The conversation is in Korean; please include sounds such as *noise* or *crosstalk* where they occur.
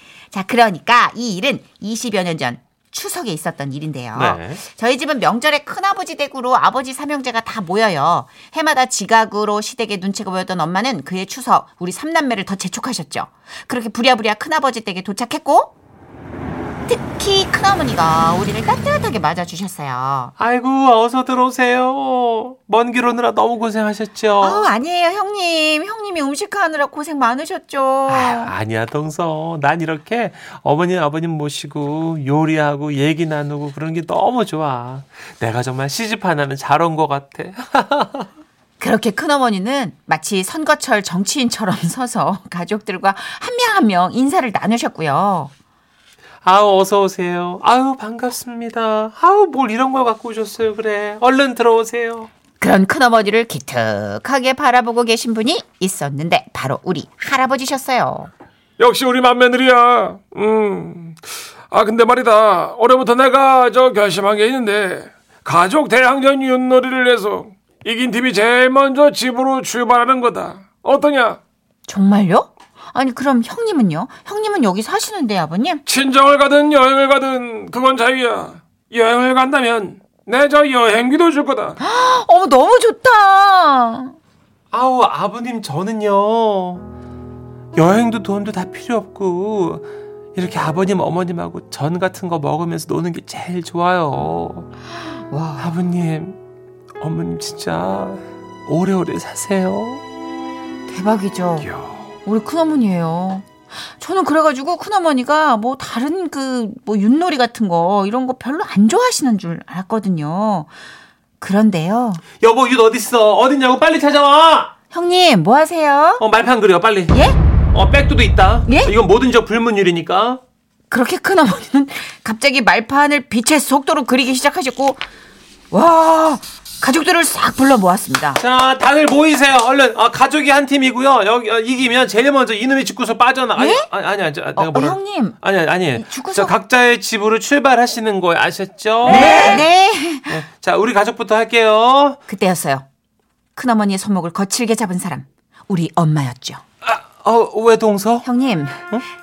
자, 그러니까 이 일은 20여 년 전 추석에 있었던 일인데요. 네. 저희 집은 명절에 큰아버지 댁으로 아버지 삼형제가 다 모여요. 해마다 지각으로 시댁에 눈치가 보였던 엄마는 그해 추석 우리 삼남매를 더 재촉하셨죠. 그렇게 부랴부랴 큰아버지 댁에 도착했고 특히 큰어머니가 우리를 따뜻하게 맞아주셨어요. 아이고, 어서 들어오세요. 먼 길 오느라 너무 고생하셨죠? 어, 아니에요, 형님. 형님이 음식하느라 고생 많으셨죠. 아, 니야 동서. 난 이렇게 어머니 아버님 모시고 요리하고 얘기 나누고 그런 게 너무 좋아. 내가 정말 시집 하나는 잘 온 것 같아. 그렇게 큰어머니는 마치 선거철 정치인처럼 *laughs* 서서 가족들과 한 명 한 명 인사를 나누셨고요. 아우 어서 오세요. 아우 반갑습니다. 아우 뭘 이런 걸 갖고 오셨어요 그래. 얼른 들어오세요. 그런 큰어머니를 기특하게 바라보고 계신 분이 있었는데 바로 우리 할아버지셨어요. 역시 우리 맏며느리야. 음. 아 근데 말이다. 올해부터 내가 저 결심한 게 있는데 가족 대항전 윷놀이를 해서 이긴 팀이 제일 먼저 집으로 출발하는 거다. 어떠냐? 정말요? 아니 그럼 형님은요? 형님은 여기 사시는데 아버님? 친정을 가든 여행을 가든 그건 자유야. 여행을 간다면 내 저 여행비도 줄 거다. 어머 너무 좋다. 아우 아버님 저는요 여행도 돈도 다 필요 없고 이렇게 아버님 어머님하고 전 같은 거 먹으면서 노는 게 제일 좋아요. 와 아버님 어머님 진짜 오래오래 사세요. 대박이죠. 우리 큰어머니예요. 저는 그래가지고 큰어머니가 뭐 다른 그 뭐 윷놀이 같은 거 이런 거 별로 안 좋아하시는 줄 알았거든요. 그런데요, 여보 윷 어딨어? 어딨냐고 빨리 찾아와. 형님 뭐 하세요? 어 말판 그려 빨리. 예? 어 백두도 있다. 예? 이건 뭐든지 불문율이니까. 그렇게 큰 어머니는 갑자기 말판을 빛의 속도로 그리기 시작하셨고 와 가족들을 싹 불러 모았습니다. 자, 다들 모이세요. 얼른. 아, 가족이 한 팀이고요. 여기 어, 이기면 제일 먼저 이놈의 집구서 빠져나. 아니, 예? 아니, 아니, 아니, 어, 내가 어, 뭐라. 형님. 아니, 아니, 아니. 집구석- 자, 각자의 집으로 출발하시는 거예요. 아셨죠? 네. 네. 네. 자, 우리 가족부터 할게요. 그때였어요. 큰 어머니의 손목을 거칠게 잡은 사람 우리 엄마였죠. 어, 왜 동서? 형님